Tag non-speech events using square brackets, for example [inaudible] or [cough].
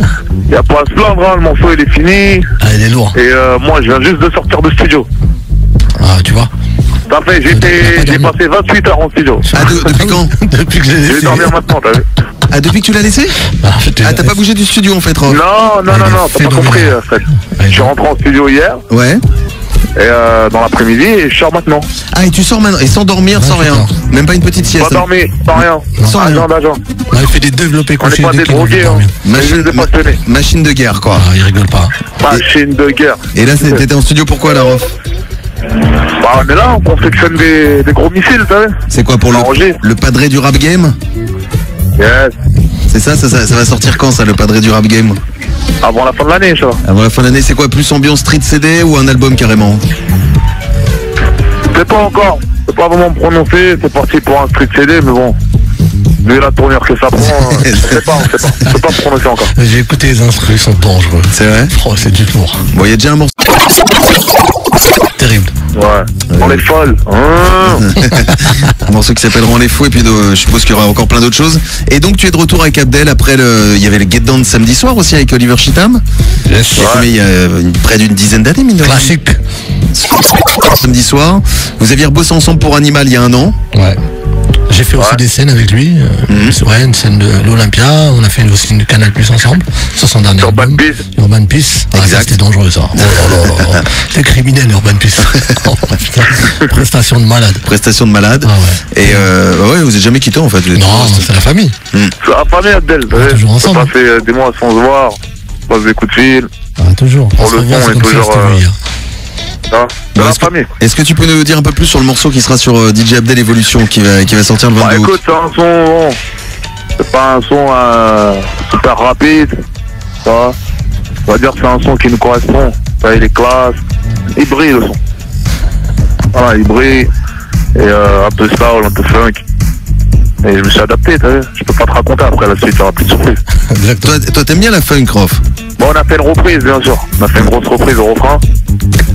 Y'a pas à se plaindre, hein, le morceau il est fini. Ah, il est lourd. Et euh, moi, je viens juste de sortir du studio. Ah, tu vois. T'as fait, j'ai passé 28 heures en studio. Ah, de- depuis quand [laughs] Depuis que j'ai Je vais laissé. dormir maintenant, t'as vu Ah, depuis que tu l'as laissé Ah, te- Ah, t'as pas bougé du studio en fait, Rof Non, non, non, non, t'as pas compris, euh, Fred. Je suis rentré en studio hier, Ouais. et euh, dans l'après-midi, et je sors maintenant. Ah, et tu sors maintenant, et sans dormir, sans rien. Même pas une petite sieste. Pas dormi, sans rien. Sans rien. Agent d'agent. Ouais, il fait des développés On n'est pas des de drogués, hein. dormir. Machine, des passionnés. machine de guerre, quoi. Ah, il rigole pas. Machine de guerre. Et là, t'étais en studio pourquoi, la Rof Bah, on est là, on confectionne des, des gros missiles, t'as vu C'est quoi pour le, le padré du rap game Yes. C'est ça, ça, ça, ça va sortir quand ça, le padré du rap game Avant la fin de l'année, ça. Avant la fin de l'année, c'est quoi Plus ambiance street CD ou un album carrément C'est pas encore. C'est pas vraiment prononcé. C'est parti pour un street CD, mais bon. Vu la tournure que ça prend, [laughs] euh, on sait pas, on sait pas. On peut pas prononcer encore. J'ai écouté les instruments, ils sont dangereux. C'est vrai Oh, c'est du lourd. Bon, il y a déjà un morceau. Terrible. Ouais. On est folle. Hein [laughs] un morceau qui s'appelle Rends les fous et puis euh, je suppose qu'il y aura encore plein d'autres choses. Et donc tu es de retour avec Abdel après le. Il y avait le Get Down samedi soir aussi avec Oliver Chitam. Yes. Il y a combien Il y a euh, une- près d'une dizaine d'années, mine de rien. Classique. Samedi soir. Vous aviez rebossé ensemble pour Animal il y a un an. Ouais. J'ai fait aussi Ouais. des scènes avec lui. euh, Mhm. une scène de l'Olympia. On a fait aussi une Canal Plus ensemble. Sur son dernier Urban album. Peace. Urban Peace. Ah. C'était dangereux ça. Oh là là. C'est [laughs] criminel Urban Peace. [laughs] Oh. Prestation de malade. Prestation de malade. Ah ouais. Et euh, ouais, vous êtes jamais quitté en fait. Vous êtes- Non, c'est la famille. C'est la famille Abdel. savez. toujours On ensemble. peut passer euh, des mois sans se voir. On passe des coups de fil. Ah, toujours. Pour On se le revoit, c'est on ça, toujours, c'était euh. Bon, est-ce que- famille. Est-ce que tu peux nous dire un peu plus sur le morceau qui sera sur euh, DJ Abdel Evolution qui va, qui va sortir le Bah 22 août écoute, c'est un son. Bon, c'est pas un son euh, super rapide. Ça va. On va dire que c'est un son qui nous correspond. Ça, il est classe. Il brille le son. Voilà, il brille. Et euh, un peu soul, un peu funk. Et je me suis adapté, t'as vu. Je peux pas te raconter après la suite, il y aura plus de surprise. [laughs] Toi, toi, t'aimes bien la funk, Rof? Bon, on a fait une reprise, bien sûr. On a fait une grosse reprise au refrain.